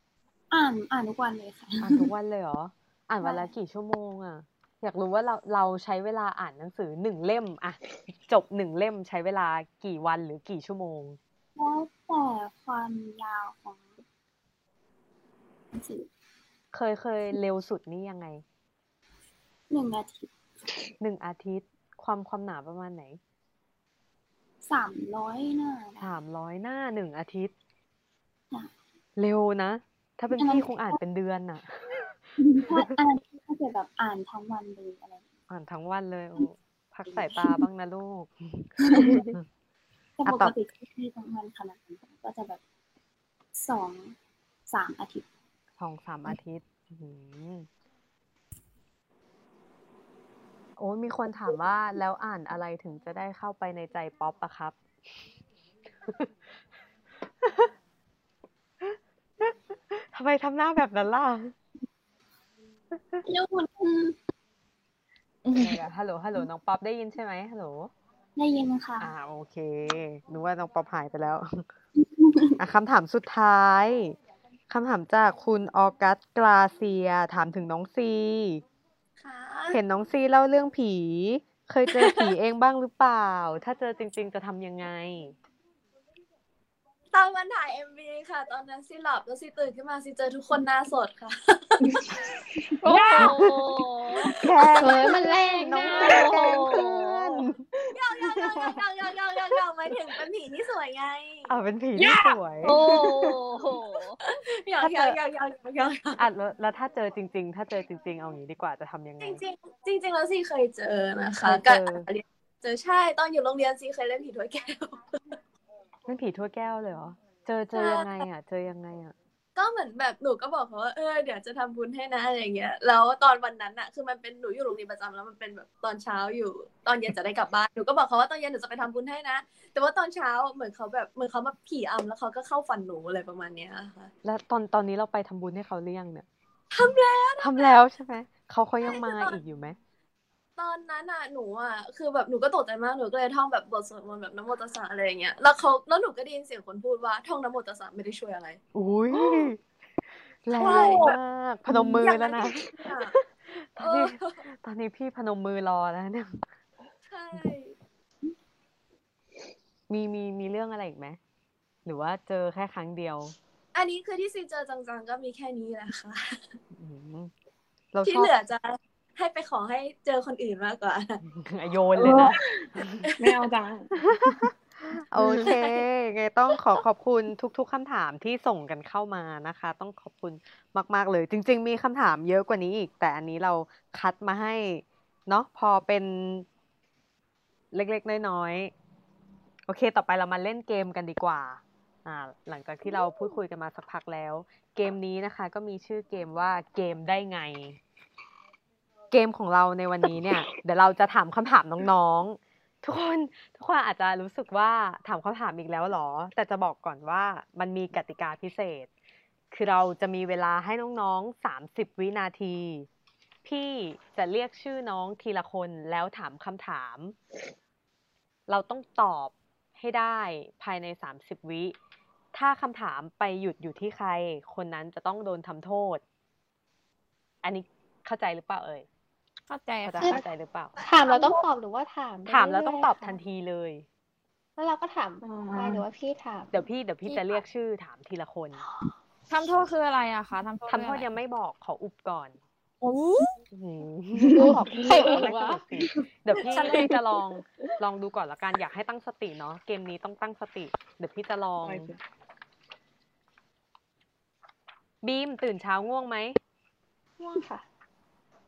อ่านอ่านทุกวันเลยค่ะ อ่านทุกวันเลยเหรอ อ่านวันละกี่ชั่วโมงอ่ะ อยากรู้ว่าเราเราใช้เวลาอ่านหนังสือหนึ่งเล่มอะ จบหนึ่งเล่มใช้เวลากี่วันหรือกี่ชั่วโมง แล้วแต่ความยาวของหนังสือ เคยเคยเร็วสุดนี่ยังไง หนึ่งอาทิตย์ หนึ่งอาทิตย์ ความความหนาประมาณไหน สามร้อยหน้าได้ สามร้อยหน้าหนึ่งอาทิตย์ ค่ะ เร็วนะ ถ้าเป็นพี่คงอ่านเป็นเดือนอ่ะ ถ้าอ่านถ้าเกิดแบบอ่านทั้งวันเลยอะไร อ่านทั้งวันเลยโอ้พักสายตาบ้างนะลูก แต่ อ่ะ ป ต่ ก อ ติที่ทำงานขนาดนั้นก็จะแบบสองสามอาทิตย์ สองสามอาทิตย์อื้อหือโอ้ยมีคนถามว่าแล้วอ่านอะไรถึงจะได้เข้าไปในใจป๊อปอะครับ ทำไมทำหน้าแบบนั้นล่ะ แล้วคุณ ฮัลโหล ฮัลโหล น้องป๊อปได้ยินใช่ไหมฮัลโหล ได้ยินค่ะ อ่าโอเคนึกว่าน้องป๊อปหายไป แล้ว อ่ะคำถามสุดท้ายคำถามจากคุณออกัสกลาเซีย ถามถึงน้องซี ค่ะ เห็นน้องซีเล่าเรื่องผี เคยเจอผีเองบ้างหรือเปล่า ถ้าเจอจริง ๆ จะทำยังไง ตอนวันถ่ายเอ็มวีค่ะ ตอนนั้นซิหลับแล้วซิตื่นขึ้นมาซิเจอทุกคนหน้าสดค่ะ โอ้โห แค่ เฮ้ยมันแรง น้อง นะ ซีแกล้งเพื่อน ยาวยาวยาวยาวยาวยาวยาวยาวยาวหมายถึงเป็นผีที่สวยไง อ่าเป็นผีที่สวย โอ้โห ยาวยาวยาวยาวยาว อ่ะแล้วแล้วถ้าเจอจริง ๆ ถ้าเจอจริง ๆ เอาอย่างนี้ดีกว่าจะทำยังไง จริงจริงๆจริง ๆ แล้วซิเคยเจอนะคะ เคยเจ ก็ อ เจอใช่ตอนอยู่โรงเรียนซิเคยเล่น ผีถ้วยแก้ว เป็นผีทั่วแก้วเลยเหรอ เจอเจอยังไงอ่ะ เจอยังไงอ่ะ ก็เหมือนแบบหนูก็บอกเขาว่าเออเดี๋ยวจะทำบุญให้นะอะไรอย่างเงี้ยแล้วตอนวันนั้นอะคือมันเป็นหนูอยู่โรงเรียนประจำแล้วมันเป็นแบบตอนเช้าอยู่ ตอนเย็นจะได้กลับบ้านหนูก็บอกเขาว่าตอนเย็นหนูจะไปทำบุญให้นะ แต่ว่าตอนเช้าเหมือนเขาแบบเหมือนเขามาผีอำแล้วเขาก็เข้าฝันหนูอะไรประมาณเนี้ยค่ะ แล้วตอนตอนนี้เราไปทำบุญให้เขาหรือยังเนี่ย ทำแล้ว ทำแล้วใช่ไหมเขาเขายังมา ใช่ค่ะ อีกอยู่ไหม ตอนนั้นอะหนูอะคือแบบหนูก็ตกใจมากหนูก็เลยท่องแบบบทสวดมนต์แบบนะโมตัสสะอะไรอย่างเงี้ยแล้วเขาแล้วหนูก็ได้ยินเสียงคนพูดว่าท่องนะโมตัสสะไม่ได้ช่วยอะไร อุ้ยแรง ใช่ มากพนมมือแล้วนะต เอ อน อ นี้ ตอนนี้พี่พนมมือรอแล้วเนี่ย ใช่ มีมีมีเรื่องอะไรอีกไหมหรือว่าเจอแค่ครั้งเดียว อันนี้คือที่ซีเจอจังๆก็มีแค่นี้แหละค่ะ อืมเรา ที่ ชอบ เหลือจะให้ไปขอให้เจอคนอื่นมากกว่า อ่ะโยนเลยนะ ไม่เอาจัง โอเคไงต้องขอขอบคุณทุกๆคำถามที่ส่งกันเข้ามานะคะ ต้องขอบคุณมาก ๆ เลย จริง ๆ มีคำถามเยอะกว่านี้อีก แต่อันนี้เราคัดมาให้เนาะพอเป็นเล็ก ๆ น้อย ๆ โอเค ต่อไปเรามาเล่นเกมกันดีกว่า อ่า หลังจากที่เราพูดคุยกันมาสักพักแล้ว เกมนี้นะคะ ก็มีชื่อเกมว่าเกมได้ไง เกมของเราในวันนี้เนี่ย เดี๋ยวเราจะถามคำถามน้องๆ ทุกคน ทุกคนอาจจะรู้สึกว่าถามคำถามอีกแล้วเหรอ แต่จะบอกก่อนว่ามันมีกติกาพิเศษ คือเราจะมีเวลาให้น้องๆ 30 วินาที พี่จะเรียกชื่อน้องทีละคนแล้วถามคำถาม เราต้องตอบให้ได้ภายใน 30 วิ ถ้าคำถามไปหยุดอยู่ที่ใคร คนนั้นจะต้องโดนทำโทษ อันนี้เข้าใจหรือเปล่าเอ่ย เข้าใจ เข้าใจ ค่ะ เข้าใจหรือเปล่า ถามเราต้องตอบหรือว่าถาม ถามแล้วต้องตอบทันทีเลย แล้วเราก็ถามไปหรือว่าพี่ถาม เดี๋ยวพี่เดี๋ยวพี่จะเรียกชื่อถามทีละคน ทำโทษคืออะไรอะคะทำโทษ ทำโทษ คืออะไร ยังไม่บอกขออุบก่อน โอ้ ขอบพี่ไม่สนุกสิเดี๋ยวพี่จะลองลองดูก่อนละกันอยากให้ตั้งสติเนาะเกมนี้ต้องตั้งสติ เดี๋ยวพี่จะลอง โอเค บีมตื่นเช้าง่วงไหม ง่วงค่ะ